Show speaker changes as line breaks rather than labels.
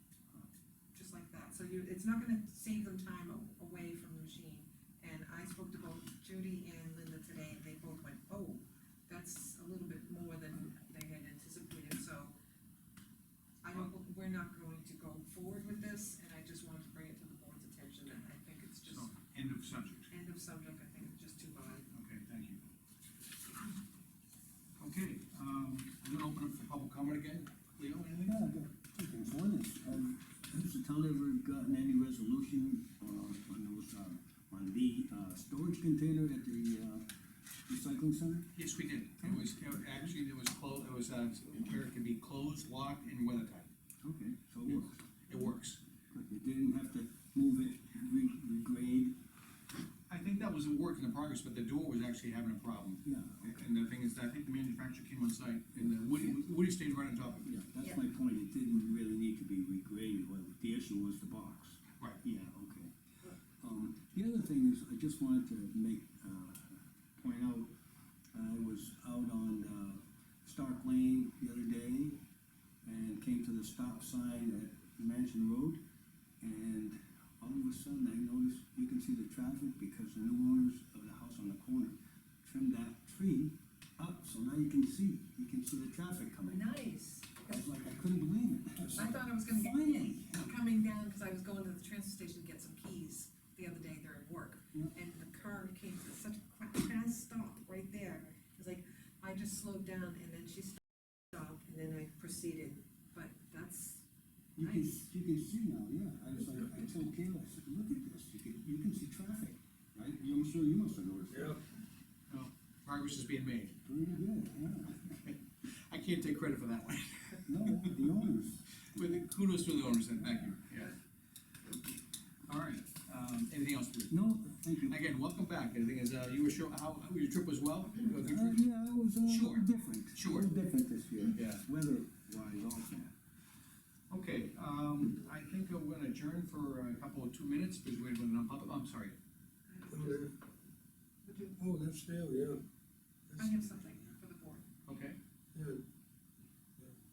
uh, just like that. So you, it's not gonna save them time a- away from the machine. And I spoke to both Judy and Linda today, and they both went, oh, that's a little bit more than they had anticipated, so I don't, we're not going to go forward with this, and I just wanted to bring it to the board's attention, that I think it's just
So, end of subject.
end of subject, I think it's just too bad.
Okay, thank you. Okay, um, I'm gonna open up for public comment again. Leo, anything?
Yeah, I got two things. One is, um, has the town ever gotten any resolution, uh, on those, uh, on the, uh, storage container at the, uh, recycling center?
Yes, we did. It was, it- actually, there was clo, it was, uh, where it could be closed, locked, and weather tight.
Okay, so it works.
It works.
Good. You didn't have to move it, re- regrade?
I think that was a work in the progress, but the door was actually having a problem.
Yeah,
And the thing is, I think the manufacturer came on site, and the Woody, Woody stayed right on top of it.
Yeah, that's my point. It didn't really need to be regraded. Well, the issue was the box.
Right.
Yeah, okay. Um, the other thing is, I just wanted to make, uh, point out, I was out on, uh, Stark Lane the other day, and came to the stop sign at Mansion Road, and all of a sudden, I noticed, you can see the traffic, because the new owners of the house on the corner trimmed that tree up, so now you can see, you can see the traffic coming.
Nice,
I was like, I couldn't believe it.
I thought I was gonna get
Finally.
in, coming down, cause I was going to the transfer station to get some keys the other day during work.
Yeah.
And the car came to such a fa- fast stop right there, it was like, I just slowed down and then she stopped, and then I proceeded, but that's
You can,
Nice.
you can see now, yeah, I was like, I told Kayla, I said, look at this, you can, you can see traffic, right? I'm sure you must have noticed. Yeah.
Progress is being made.
Pretty good, yeah,
I can't take credit for that one.
no, the owners,
But kudos to the owners, and thank you, yeah. All right, um, anything else, please?
no, thank you.
Again, welcome back, and the thing is, uh, you were sure, how, how- your trip was well? You had a good
Uh,
trip?
yeah, it was a little
Sure.
different. A
Sure.
little different this year.
Yeah.
Weather-wise also.
Okay, um, I think I'm gonna adjourn for a couple of two minutes, because we're going to public, I'm sorry.
Oh, that's Dale, yeah.
I have something for the board.
Okay,
Yeah,